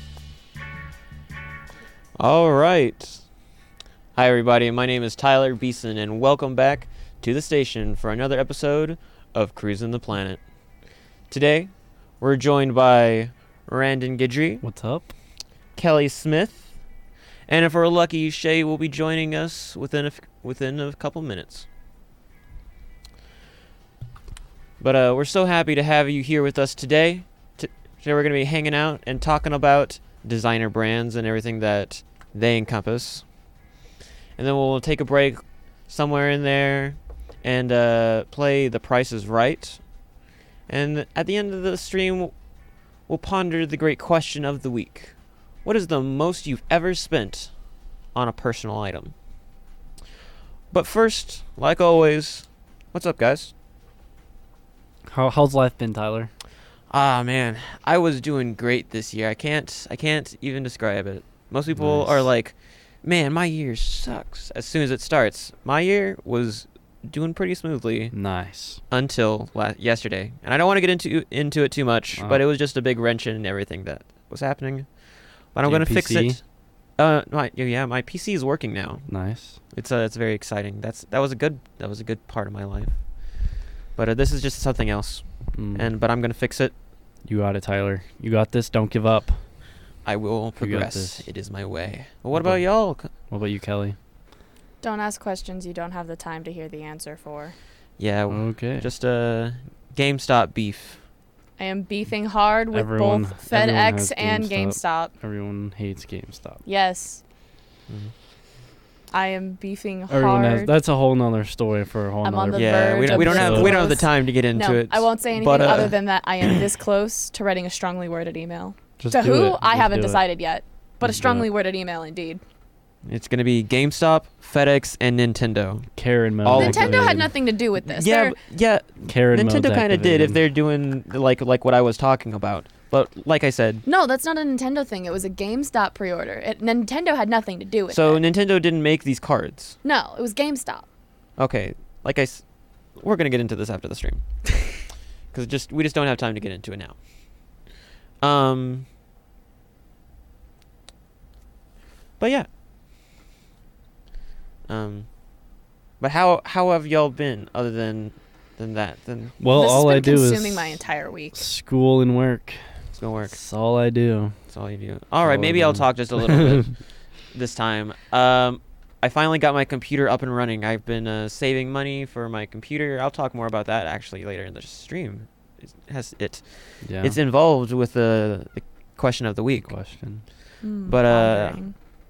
All right. Hi, everybody. My name is Tyler Beeson, and welcome back to the station for another episode of Cruising the Planet. Today, we're joined by Randon Guidry, What's up? Kelly Smith, and if we're lucky, Shay will be joining us within a, f- within a couple minutes. But uh, we're so happy to have you here with us today. T- Today we're going to be hanging out and talking about designer brands and everything that they encompass. And then we'll take a break somewhere in there and uh, play The Price is Right. And at the end of the stream, we'll ponder the great question of the week. What is the most you've ever spent on a personal item? But first, like always, what's up, guys? How, how's life been, Tyler? Ah, man, I was doing great this year. I can't, I can't even describe it. Most people are Nice. like, "Man, my year sucks." As soon as it starts, my year was doing pretty smoothly Nice. until la- yesterday, and I don't want to get into into it too much, but Oh. it was just a big wrench in everything that was happening. But I'm Your gonna fix PC? it. Uh, my yeah, my PC is working now. Nice. It's uh, it's very exciting. That's that was a good that was a good part of my life. But uh, this is just something else, Mm. and but I'm gonna fix it. you got it, Tyler. You got this. Don't give up. I will got progress. this. It is my way. But what Okay. about y'all? C- What about you, Kelly? Don't ask questions you don't have the time to hear the answer for. Yeah, w- Okay. just uh, GameStop beef. I am beefing hard with Everyone- both everyone has FedEx and GameStop. everyone hates GameStop. Yes, Mm-hmm. Mhm. I am beefing Everyone hard. has. That's a whole nother story for a whole I'm on nother. the Yeah, we verge don't, we of don't have we don't have the close. time to get into no, it. I won't say anything but, uh, other than that I am this close to writing a strongly worded email. just to do who? it. I Just haven't do it. decided yet, but a Just do it. strongly worded email indeed. It's gonna be GameStop, FedEx, and Nintendo. Karen mode. All of them. Nintendo had activated. nothing to do with this. Yeah, They're- b- yeah. Karen mode's Nintendo kind of did if activated. they're doing like like what I was talking about. But like I said, no, that's not a Nintendo thing. It was a GameStop pre-order. It, Nintendo had nothing to do with so it. Nintendo didn't make these cards. No, it was GameStop. Okay, like I, s- we're gonna get into this after the stream, because just we just don't have time to get into it now. Um. But yeah. Um. But how how have y'all been other than than that than Well, this all has I been do consuming is my entire week. school and work. it's gonna work? That's all I do. That's all you do. All right, all I maybe I'll do. talk just a little bit this time. Um, I finally got my computer up and running. I've been uh, saving money for my computer. I'll talk more about that actually later in the stream. It has it. Yeah. It's involved with the, the question of the week. question. Mm, But, uh, pondering.